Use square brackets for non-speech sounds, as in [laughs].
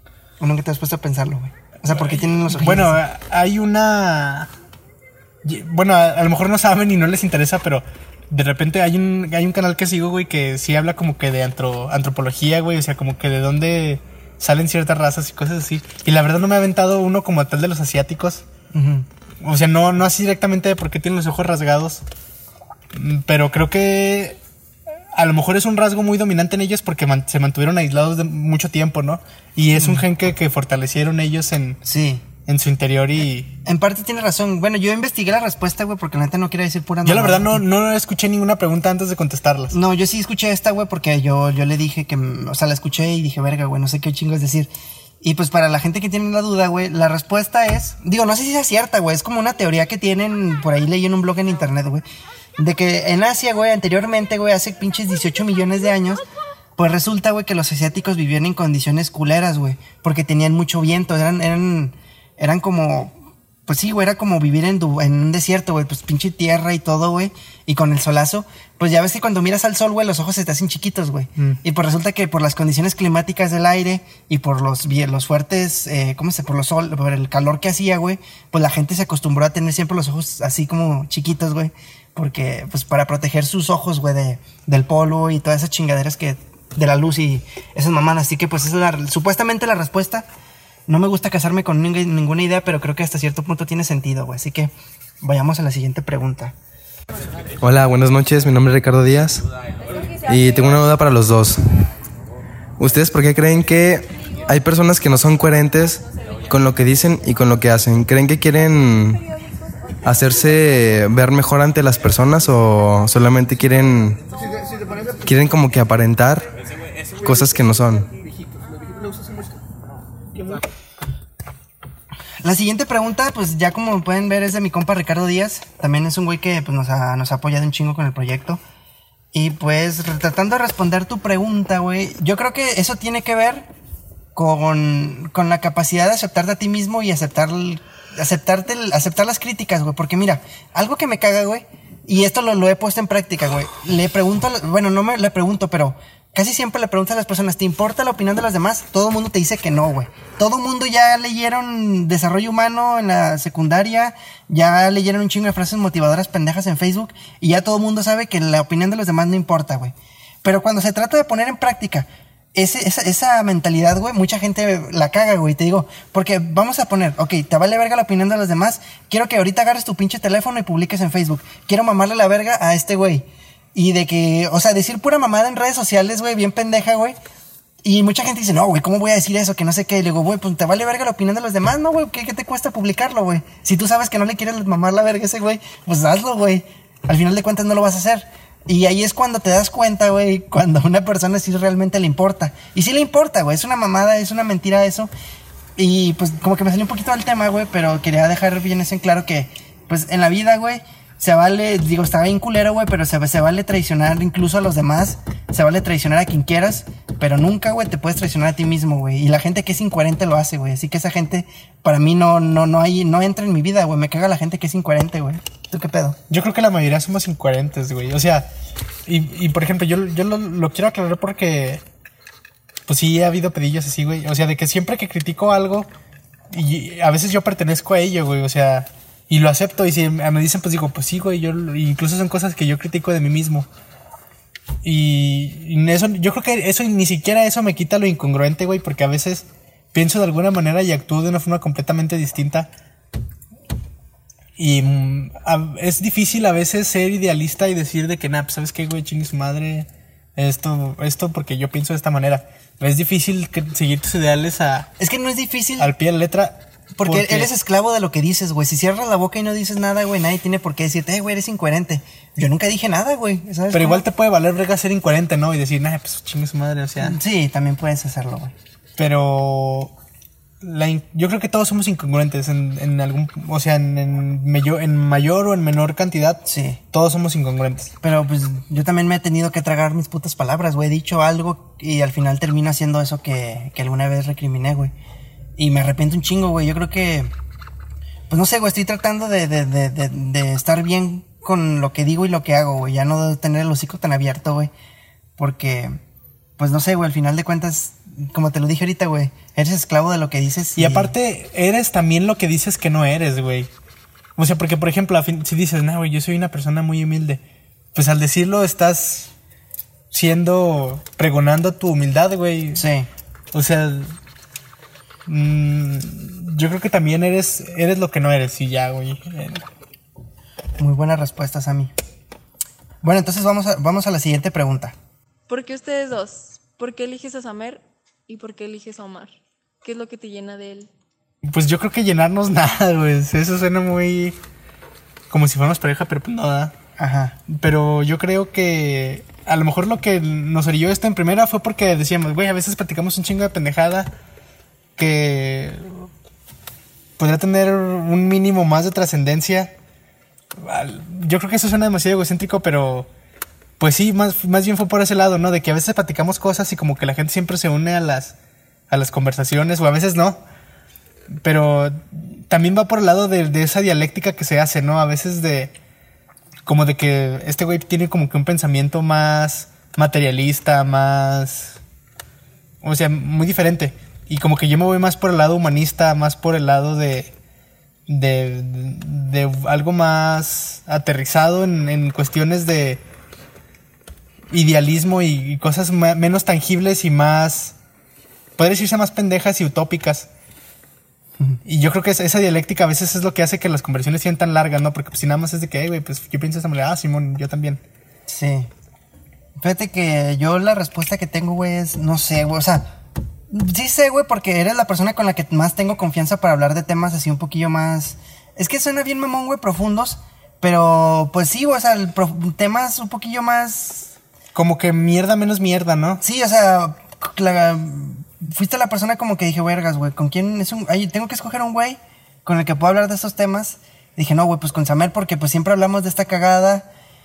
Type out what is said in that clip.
¿O nunca te has puesto a pensarlo, güey? O sea, ¿por qué tienen los ojos Bueno, hay una. Bueno, a, a lo mejor no saben y no les interesa, pero de repente hay un, hay un canal que sigo, güey, que sí habla como que de antro- antropología, güey. O sea, como que de dónde salen ciertas razas y cosas así. Y la verdad no me ha aventado uno como tal de los asiáticos. O sea, no, no así directamente de por qué tienen los ojos rasgados. Mm, Pero creo que a lo mejor es un rasgo muy dominante en ellos porque man- se mantuvieron aislados de mucho tiempo, ¿no? Y es un gen que, que fortalecieron ellos en, Sí. en su interior y... En parte tiene razón. Bueno, yo investigué la respuesta, güey, porque la neta no quiere decir pura Yo la verdad no, no escuché ninguna pregunta antes de contestarlas. No, yo sí escuché esta, güey, porque yo, yo le dije que, mm, o sea, la escuché y dije, verga, güey, no sé qué chingos decir. Y pues para la gente que tiene la duda, güey, la respuesta es, digo, no sé si sea cierta, güey, es como una teoría que tienen, por ahí leí en un blog en internet, güey, de que en Asia, güey, anteriormente, güey, hace pinches 18 millones de años, pues resulta, güey, que los asiáticos vivían en condiciones culeras, güey, porque tenían mucho viento, eran, eran, eran como, pues sí, güey, era como vivir en, en un desierto, güey, pues pinche tierra y todo, güey, y con el solazo, pues ya ves que cuando miras al sol, güey, los ojos se te hacen chiquitos, güey. Y pues resulta que por las condiciones climáticas del aire y por los, los fuertes, eh, ¿cómo se? Por los sol, por el calor que hacía, güey, pues la gente se acostumbró a tener siempre los ojos así como chiquitos, güey, porque, pues para proteger sus ojos, güey, de, del polvo y todas esas chingaderas que, de la luz y esas mamadas. Así que, pues, es la, supuestamente la respuesta. No me gusta casarme con ning- ninguna idea, pero creo que hasta cierto punto tiene sentido, güey. Así que vayamos a la siguiente pregunta. Hola, buenas noches. Mi nombre es Ricardo Díaz y tengo una duda para los dos. ¿Ustedes por qué creen que hay personas que no son coherentes con lo que dicen y con lo que hacen? ¿Creen que quieren hacerse ver mejor ante las personas o solamente quieren quieren como que aparentar cosas que no son? La siguiente pregunta, pues ya como pueden ver, es de mi compa Ricardo Díaz. También es un güey que pues, nos, ha, nos ha apoyado un chingo con el proyecto. Y pues tratando de responder tu pregunta, güey, yo creo que eso tiene que ver con, con la capacidad de aceptarte a ti mismo y aceptar, aceptarte, aceptar las críticas, güey. Porque mira, algo que me caga, güey, y esto lo, he puesto en práctica, güey. Le pregunto, bueno, no me le pregunto, pero casi siempre le pregunto a las personas, ¿te importa la opinión de los demás? Todo el mundo te dice que no, güey. Todo el mundo ya leyeron desarrollo humano en la secundaria, ya leyeron un chingo de frases motivadoras pendejas en Facebook y ya todo el mundo sabe que la opinión de los demás no importa, güey. Pero cuando se trata de poner en práctica ese- esa, esa mentalidad, güey, mucha gente la caga, güey. Te digo, porque vamos a poner, ok, te vale verga la opinión de los demás. Quiero que ahorita agarres tu pinche teléfono y publiques en Facebook. Quiero mamarle la verga a este güey. Y de que, o sea, decir pura mamada en redes sociales, güey, bien pendeja, güey. Y mucha gente dice, no, güey, ¿cómo voy a decir eso? Que no sé qué. Y le digo, güey, pues te vale verga la opinión de los demás, ¿no, güey? ¿Qué, qué te cuesta publicarlo, güey? Si tú sabes que no le quieres mamar la verga a ese güey, pues hazlo, güey. Al final de cuentas no lo vas a hacer. Y ahí es cuando te das cuenta, güey, cuando a una persona sí realmente le importa. Y sí le importa, güey. Es una mamada, es una mentira eso. Y pues como que me salió un poquito del tema, güey, pero quería dejar bien eso en claro que, pues en la vida, güey, se vale, digo, está bien culero, güey, pero se, se vale traicionar incluso a los demás, se vale traicionar a quien quieras, pero nunca, güey, te puedes traicionar a ti mismo, güey. Y la gente que es incoherente lo hace, güey. Así que esa gente, para mí, no, no, no hay, no entra en mi vida, güey. Me caga la gente que es incoherente, güey. ¿Tú qué pedo? Yo creo que la mayoría somos incoherentes, güey. O sea, y, y por ejemplo, yo, yo lo, lo quiero aclarar porque, pues sí, ha habido pedillos así, güey. O sea, de que siempre que critico algo, y a veces yo pertenezco a ello, güey. O sea, y lo acepto. Y si me dicen, pues digo, pues sí, güey. Yo, incluso son cosas que yo critico de mí mismo. Y, y eso, yo creo que eso, ni siquiera eso me quita lo incongruente, güey. Porque a veces pienso de alguna manera y actúo de una forma completamente distinta. Y mm, a- es difícil a veces ser idealista y decir de que, nah, pues, ¿sabes qué, güey? Chingue su madre. Esto, esto porque yo pienso de esta manera. Es difícil que- seguir tus ideales a, Es que no es difícil. al pie de la letra. Porque, eres esclavo de lo que dices, güey. Si cierras la boca y no dices nada, güey, nadie tiene por qué decirte, eh, güey, eres incoherente. Yo nunca dije nada, güey. ¿sabes Pero cómo? igual te puede valer verga ser incoherente, ¿no? Y decir, nah, pues chingue su madre, o sea. Sí, también puedes hacerlo, güey. Pero la yo creo que todos somos incongruentes en, en algún, o sea, en, en mayor, en mayor o en menor cantidad. Sí. Todos somos incongruentes. Pero pues yo también me he tenido que tragar mis putas palabras, güey. He dicho algo y al final termino haciendo eso que, que alguna vez recriminé, güey. Y me arrepiento un chingo, güey. Yo creo que. Pues no sé, güey. Estoy tratando de, de, de, de, de estar bien con lo que digo y lo que hago, güey. Ya no tener el hocico tan abierto, güey. Porque. Pues no sé, güey. Al final de cuentas, como te lo dije ahorita, güey. Eres esclavo de lo que dices. Y aparte, eres también lo que dices que no eres, güey. O sea, porque, por ejemplo, a fin- si dices, no, güey, yo soy una persona muy humilde, pues al decirlo estás siendo, pregonando tu humildad, güey. Sí. O sea, mm, yo creo que también eres, eres lo que no eres y ya, güey. Muy buena respuesta, Sammy. Bueno, entonces vamos a, vamos a la siguiente pregunta. ¿Por qué ustedes dos? ¿Por qué eliges a Samer y por qué eliges a Omar? ¿Qué es lo que te llena de él? Pues yo creo que llenarnos [laughs] nada, güey. Eso suena muy... Como si fuéramos pareja, pero pues nada. Ajá. Pero yo creo que a lo mejor lo que nos orilló esto en primera fue porque decíamos, güey, a veces platicamos un chingo de pendejada que podría tener un mínimo más de trascendencia. Yo creo que eso suena demasiado egocéntrico, pero pues sí, más, más bien fue por ese lado, ¿no? De que a veces platicamos cosas y como que la gente siempre se une a las, a las conversaciones, o a veces no. Pero también va por el lado de, de esa dialéctica que se hace, ¿no? A veces de como de que este güey tiene como que un pensamiento más materialista, más... O sea, muy diferente. Y como que yo me voy más por el lado humanista, más por el lado de... De, de algo más aterrizado en, en cuestiones de idealismo y, cosas menos tangibles y más... Podría decirse más pendejas y utópicas. Y yo creo que esa, dialéctica a veces es lo que hace que las conversaciones sean tan largas, ¿no? Porque pues, si nada más es de que, "Ey, güey, pues yo pienso esa ah, Simón, yo también. Sí. Fíjate que yo la respuesta que tengo, güey, es no sé, güey. O sea, sí sé, güey, porque eres la persona con la que más tengo confianza para hablar de temas así un poquillo más. Es que suena bien mamón, güey, profundos. Pero pues sí, güey, o sea, temas un poquillo más. Como que mierda menos mierda, ¿no? Sí, o sea, fuiste la persona como que dije, vergas, güey, ¿con quién es un. ay, tengo que escoger un güey con el que puedo hablar de estos temas. Dije, no, güey, pues con Samer, porque pues siempre hablamos de esta cagada.